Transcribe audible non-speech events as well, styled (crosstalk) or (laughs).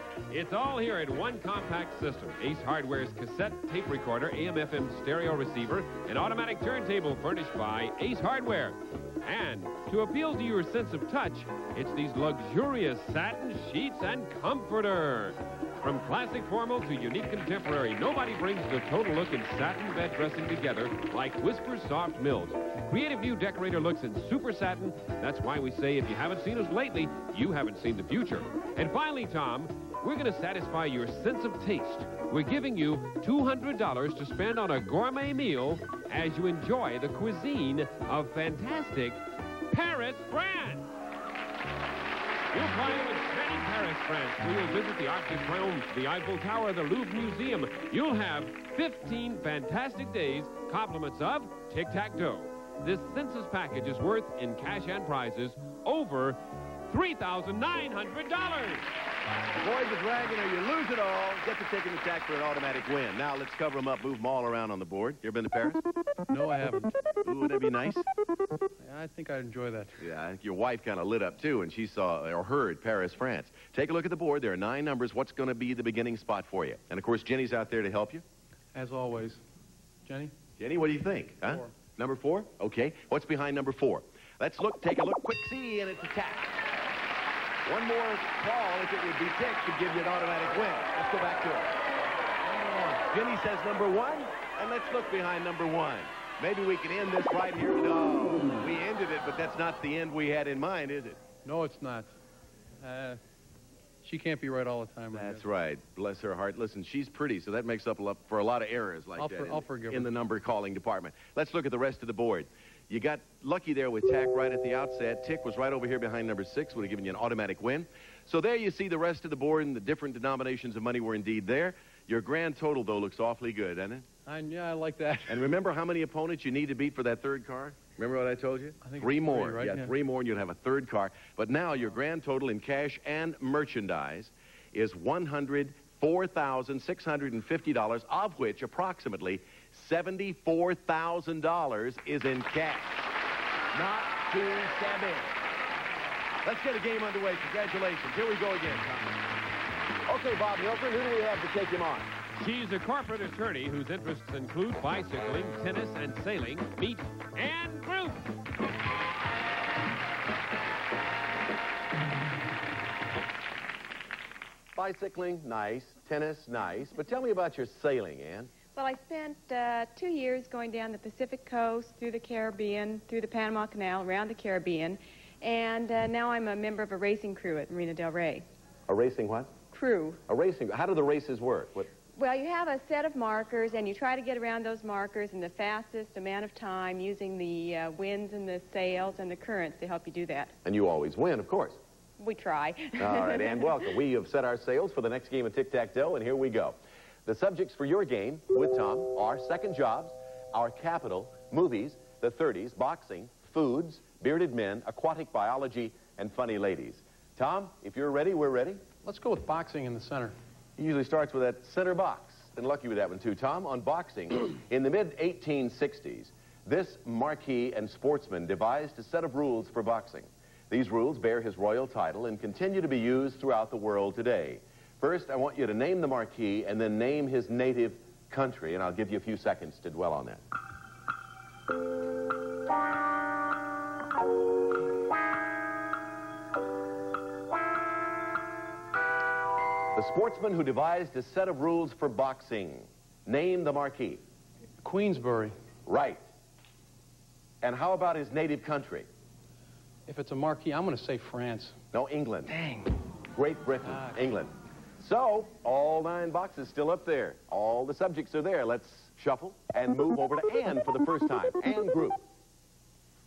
It's all here in one compact system. Ace Hardware's cassette tape recorder, AM-FM stereo receiver, and automatic turntable furnished by Ace Hardware. And to appeal to your sense of touch, it's these luxurious satin sheets and comforter. From classic formal to unique contemporary, nobody brings the total look in satin bed dressing together like Whisper Soft Mills. Creative new decorator looks in super satin. That's why we say if you haven't seen us lately, you haven't seen the future. And finally, Tom, we're going to satisfy your sense of taste. We're giving you $200 to spend on a gourmet meal as you enjoy the cuisine of fantastic Paris, France. You'll fly to enchanting Paris, France, you'll visit the Arc de Triomphe, the Eiffel Tower, the Louvre Museum. You'll have 15 fantastic days, compliments of Tic Tac Dough. This census package is worth, in cash and prizes, over $3,900. Avoid the dragon or you lose it all. Get the ticket and tack for an automatic win. Now, let's cover them up, move them all around on the board. You ever been to Paris? No, I haven't. Ooh, would that be nice? Yeah, I think I'd enjoy that. Yeah, I think your wife kind of lit up, too, and she saw or heard Paris, France. Take a look at the board. There are nine numbers. What's going to be the beginning spot for you? And, of course, Jenny's out there to help you. As always. Jenny? Jenny, what do you think? Huh? Four. Number four? Okay. What's behind number four? Let's look, take a look. Quick see, and it's attack. One more call, if it would be tick, to give you an automatic win. Let's go back to it. Oh, Jenny says number one, and let's look behind number one. Maybe we can end this right here. No, we ended it, but that's not the end we had in mind, is it? No, it's not. Uh, she can't be right all the time. That's right. Bless her heart. Listen, she's pretty, so that makes up for a lot of errors like I'll that for- in, in the number calling department. Let's look at the rest of the board. You got lucky there with Tack right at the outset. Tick was right over here behind number six, would have given you an automatic win. So there you see the rest of the board, and the different denominations of money were indeed there. Your grand total, though, looks awfully good, doesn't it? I, yeah, I like that. And remember how many opponents you need to beat for that third car? Remember what I told you? I think three more. three, right? Yeah, Yeah. three more, and you'll have a third car. But now your grand total in cash and merchandise is $104,650, of which approximately $74,000 is in cash. Not too shabby. Let's get a game underway. Congratulations. Here we go again, Tom. Okay, Bob Milford, who do we have to take him on? She's a corporate attorney whose interests include bicycling, tennis, and sailing. Meet Ann Group. Bicycling, nice. Tennis, nice. But tell me about your sailing, Ann. Well, I spent uh, two years going down the Pacific coast, through the Caribbean, through the Panama Canal, around the Caribbean, and uh, now I'm a member of a racing crew at Marina Del Rey. A racing what? Crew. A racing. How do the races work? What? Well, you have a set of markers, and you try to get around those markers in the fastest amount of time using the uh, winds and the sails and the currents to help you do that. And you always win, of course. We try. All right, and (laughs) welcome. We have set our sails for the next game of Tic Tac Dough, and here we go. The subjects for your game with Tom are second jobs, our capital, movies, the 30s, boxing, foods, bearded men, aquatic biology, and funny ladies. Tom, if you're ready, we're ready. Let's go with boxing in the center. He usually starts with that center box. Been lucky with that one, too. Tom, on boxing, (clears throat) in the mid-1860s, this marquis and sportsman devised a set of rules for boxing. These rules bear his royal title and continue to be used throughout the world today. First, I want you to name the marquis and then name his native country, and I'll give you a few seconds to dwell on that. The sportsman who devised a set of rules for boxing. Name the marquis. Queensberry. Right. And how about his native country? If it's a marquee, I'm going to say France. No, England. Dang. Great Britain. Ah. England. So, all nine boxes still up there. All the subjects are there. Let's shuffle and move over to Ann for the first time. Ann Group.